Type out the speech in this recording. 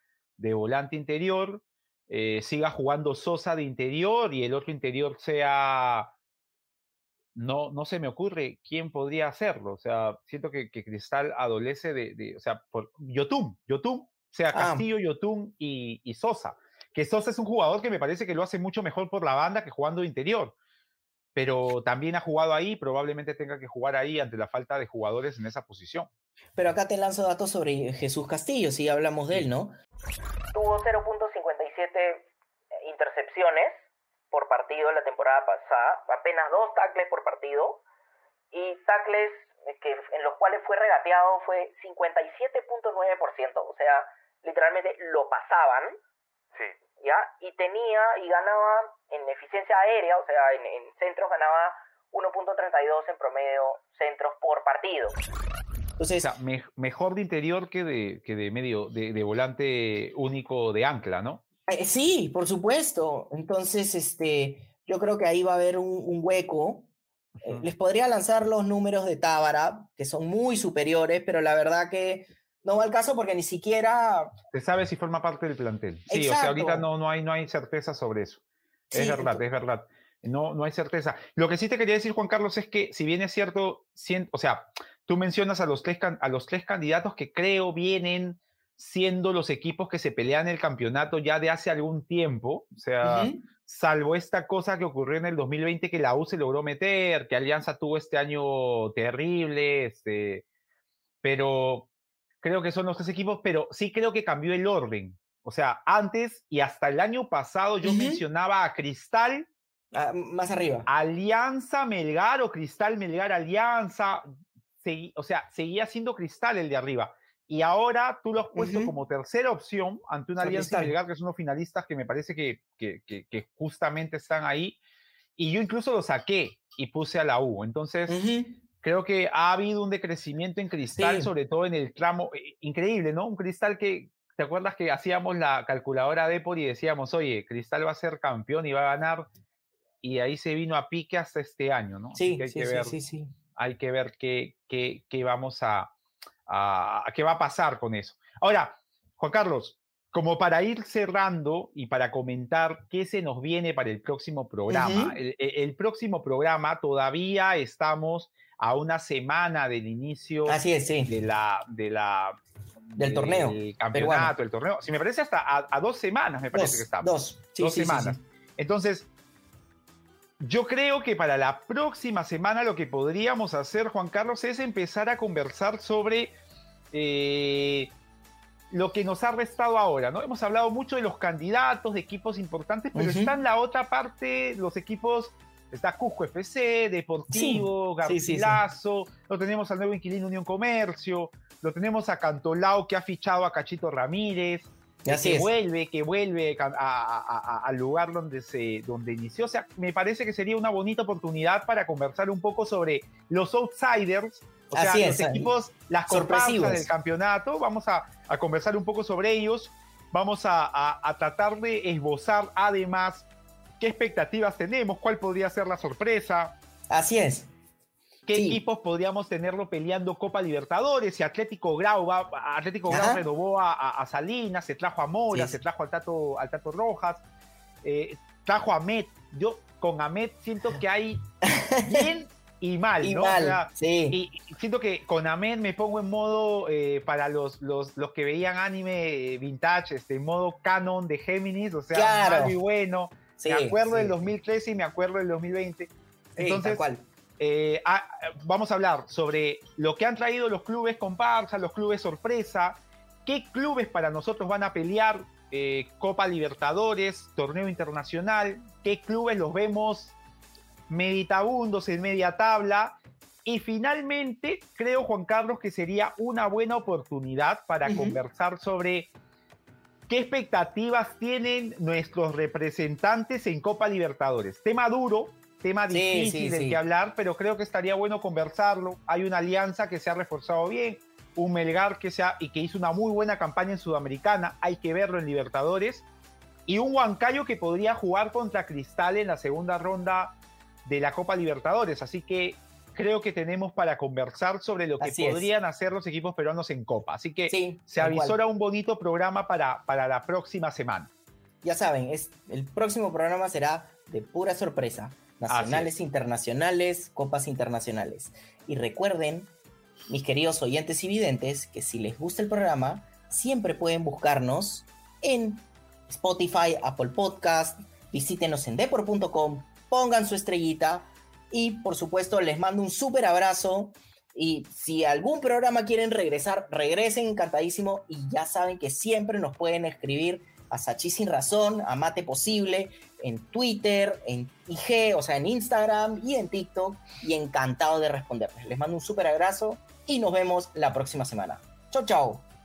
de volante interior, eh, siga jugando Sosa de interior y el otro interior sea... No, no se me ocurre quién podría hacerlo. O sea, siento que, Cristal adolece de, o sea, por Yotun, Yotun, sea ah. Castillo, Yotun y, y Sosa. Que Sosa es un jugador que me parece que lo hace mucho mejor por la banda que jugando de interior pero también ha jugado ahí, probablemente tenga que jugar ahí ante la falta de jugadores en esa posición. Pero acá te lanzo datos sobre Jesús Castillo, si hablamos de él, ¿no? Tuvo 0.57 intercepciones por partido la temporada pasada, apenas dos tackles por partido, y tackles que, en los cuales fue regateado fue 57.9%, o sea, literalmente lo pasaban, Sí. ¿Ya? Y tenía y ganaba en eficiencia aérea, o sea, en, en centros ganaba 1.32 en promedio centros por partido. Entonces, o sea, mejor de interior que de, que de medio, de, de volante único de ancla, ¿no? Eh, sí, por supuesto. Entonces, este, yo creo que ahí va a haber un, un hueco. Eh, les podría lanzar los números de Tábara, que son muy superiores, pero la verdad que no va al caso porque ni siquiera... Se sabe si forma parte del plantel. Sí, o sea, ahorita no, no, hay, no hay certeza sobre eso. Es verdad, es verdad. No, no hay certeza. Lo que sí te quería decir, Juan Carlos, es que si bien es cierto, o sea, tú mencionas a los, tres, a los tres candidatos que creo vienen siendo los equipos que se pelean el campeonato ya de hace algún tiempo, o sea, salvo esta cosa que ocurrió en el 2020 que la U se logró meter, que Alianza tuvo este año terrible, este, pero creo que son los tres equipos, pero sí creo que cambió el orden. O sea, antes y hasta el año pasado yo mencionaba a Cristal, Ah, más arriba. Alianza Melgar o Cristal Melgar Alianza. O sea, seguía siendo Cristal el de arriba. Y ahora tú lo has puesto como tercera opción ante una Alianza Melgar, que son los finalistas que me parece que, que, que, justamente están ahí. Y yo incluso lo saqué y puse a la U. Entonces, creo que ha habido un decrecimiento en Cristal, sobre todo en el tramo. Eh, increíble, ¿no? Un Cristal que, ¿te acuerdas que hacíamos la calculadora de por y decíamos, oye, Cristal va a ser campeón y va a ganar y ahí se vino a pique hasta este año, ¿no? Sí, sí, que ver, sí, sí, Hay que ver qué, qué, qué vamos a, a, qué va a pasar con eso. Ahora, Juan Carlos, como para ir cerrando y para comentar qué se nos viene para el próximo programa. el, el, próximo programa todavía estamos a una semana del inicio Así es, sí. de la, de la del torneo. El campeonato, el torneo. Si me parece hasta a, dos semanas, me parece que estamos. Dos, sí, dos semanas. Entonces, yo creo que para la próxima semana lo que podríamos hacer, Juan Carlos, es empezar a conversar sobre eh, lo que nos ha restado ahora, ¿no? Hemos hablado mucho de los candidatos, de equipos importantes, pero está en la otra parte, los equipos, está Cusco FC, Deportivo, sí, lo tenemos al nuevo inquilino Unión Comercio, lo tenemos a Cantolao que ha fichado a Cachito Ramírez, que vuelve, que vuelve al lugar donde se donde inició. O sea, me parece que sería una bonita oportunidad para conversar un poco sobre los outsiders, o sea, los equipos, las sorpresas del campeonato. Vamos a, conversar un poco sobre ellos. Vamos a, tratar de esbozar además qué expectativas tenemos, cuál podría ser la sorpresa. Así es. ¿Qué equipos podríamos tenerlo peleando Copa Libertadores? Si Atlético Grau, va, Atlético Grau renovó a, Salinas, se trajo a Mora, se trajo al Tato, al Tato Rojas, eh, trajo a Met. Yo con Amet siento que hay bien y mal, y ¿no? sí. Y siento que con Amet me pongo en modo eh, para los, los, los, que veían anime vintage, este, en modo canon de Géminis, o sea, muy bueno. me acuerdo del 2013 y me acuerdo del 2020. Entonces, cual eh, ah, vamos a hablar sobre lo que han traído los clubes comparsa, los clubes sorpresa, qué clubes para nosotros van a pelear eh, Copa Libertadores, torneo internacional, qué clubes los vemos meditabundos en media tabla. Y finalmente, creo, Juan Carlos, que sería una buena oportunidad para conversar sobre qué expectativas tienen nuestros representantes en Copa Libertadores. Tema duro, tema difícil del que hablar, pero creo que estaría bueno conversarlo. Hay una alianza que se ha reforzado bien, un Melgar que, se y que hizo una muy buena campaña en Sudamericana, hay que verlo en Libertadores, y un Huancayo que podría jugar contra Cristal en la segunda ronda de la Copa Libertadores. Así que creo que tenemos para conversar sobre lo que podrían hacer los equipos peruanos en Copa. Así que se avisora un bonito programa para, para la próxima semana. Ya saben, es, el próximo programa será de pura sorpresa nacionales, internacionales, copas internacionales. Y recuerden, mis queridos oyentes y videntes, que si les gusta el programa, siempre pueden buscarnos en Spotify, Apple Podcast, visítenos en depor.com, pongan su estrellita y por supuesto les mando un súper abrazo. Y si algún programa quieren regresar, regresen encantadísimo y ya saben que siempre nos pueden escribir a Sachi Sin Razón, a Mate Posible, en Twitter, en IG, o sea, en Instagram y en TikTok. Y encantado de responderles. Les mando un súper abrazo y nos vemos la próxima semana. Chao, chao.